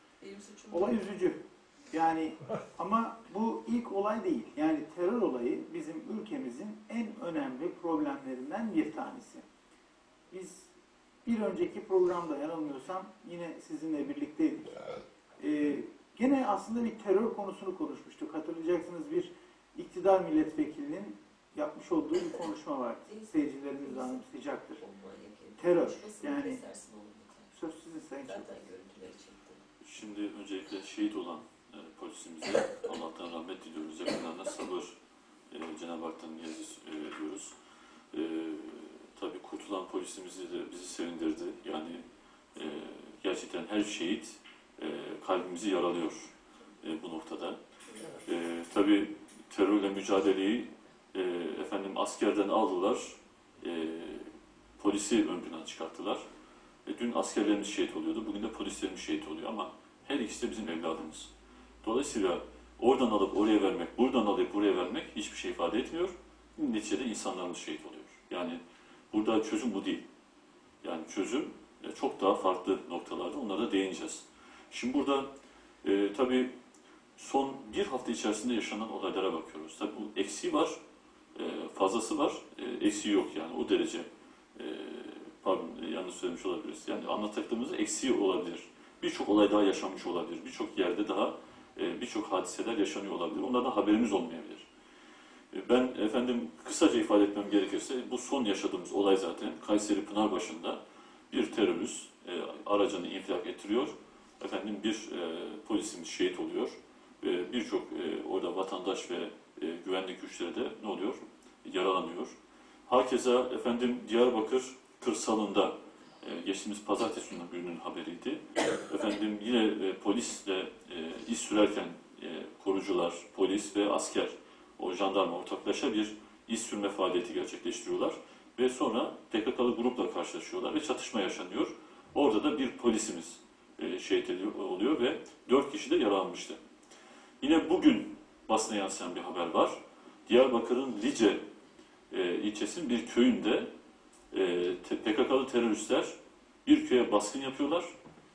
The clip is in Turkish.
Olay üzücü. Yani ama bu ilk olay değil. Yani terör olayı bizim ülkemizin en önemli problemlerinden bir tanesi. Biz bir önceki programda yanılmıyorsam yine sizinle birlikteydik. Ee, gene aslında bir terör konusunu konuşmuştuk. Hatırlayacaksınız bir iktidar milletvekilinin yapmış olduğu bir konuşma vardı. Seyircilerimiz anımsayacaktır. Terör, yani- kesersin onu lütfen. Söz sizin Sayın Zaten görüntüleri çektim. Şimdi öncelikle şehit olan e, polisimize Allah'tan rahmet diliyoruz. Yakınlarına sabır e, Cenab-ı Hak'tan niyaz ediyoruz. E, tabii kurtulan polisimizi de bizi sevindirdi. Yani e, gerçekten her şehit e, kalbimizi yaralıyor e, bu noktada. E, tabii terörle mücadeleyi e, efendim askerden aldılar. E, polisi ön plana çıkarttılar. E, dün askerlerimiz şehit oluyordu. Bugün de polislerimiz şehit oluyor ama her ikisi de bizim evladımız. Dolayısıyla oradan alıp oraya vermek, buradan alıp buraya vermek hiçbir şey ifade etmiyor. Neticede insanlarımız şehit oluyor. Yani burada çözüm bu değil. Yani çözüm e, çok daha farklı noktalarda onlara değineceğiz. Şimdi burada e, tabii son bir hafta içerisinde yaşanan olaylara bakıyoruz. Tabii bu eksiği var, e, fazlası var, e, eksiği yok yani o derece. E, pardon e, yanlış söylemiş olabiliriz. Yani anlattıklarımız eksiği olabilir. Birçok olay daha yaşanmış olabilir. Birçok yerde daha e, birçok hadiseler yaşanıyor olabilir. Onlardan haberimiz olmayabilir. E, Ben efendim kısaca ifade etmem gerekirse bu son yaşadığımız olay zaten Kayseri Pınarbaşı'nda bir terörist e, aracını infilak ettiriyor. Efendim bir e, polisimiz şehit oluyor. Ve birçok e, orada vatandaş ve e, güvenlik güçleri de ne oluyor? Yaralanıyor. Hakeza efendim Diyarbakır kırsalında e, geçtiğimiz pazartesi gününün haberiydi. Efendim yine e, polisle e, iş sürerken e, korucular, polis ve asker o jandarma ortaklaşa bir iş sürme faaliyeti gerçekleştiriyorlar. Ve sonra PKK'lı grupla karşılaşıyorlar ve çatışma yaşanıyor. Orada da bir polisimiz e, şehit oluyor ve dört kişi de yaralanmıştı. Yine bugün basına yansıyan bir haber var. Diyarbakır'ın Lice e, ilçesinin bir köyünde e, te- PKK'lı teröristler bir köye baskın yapıyorlar.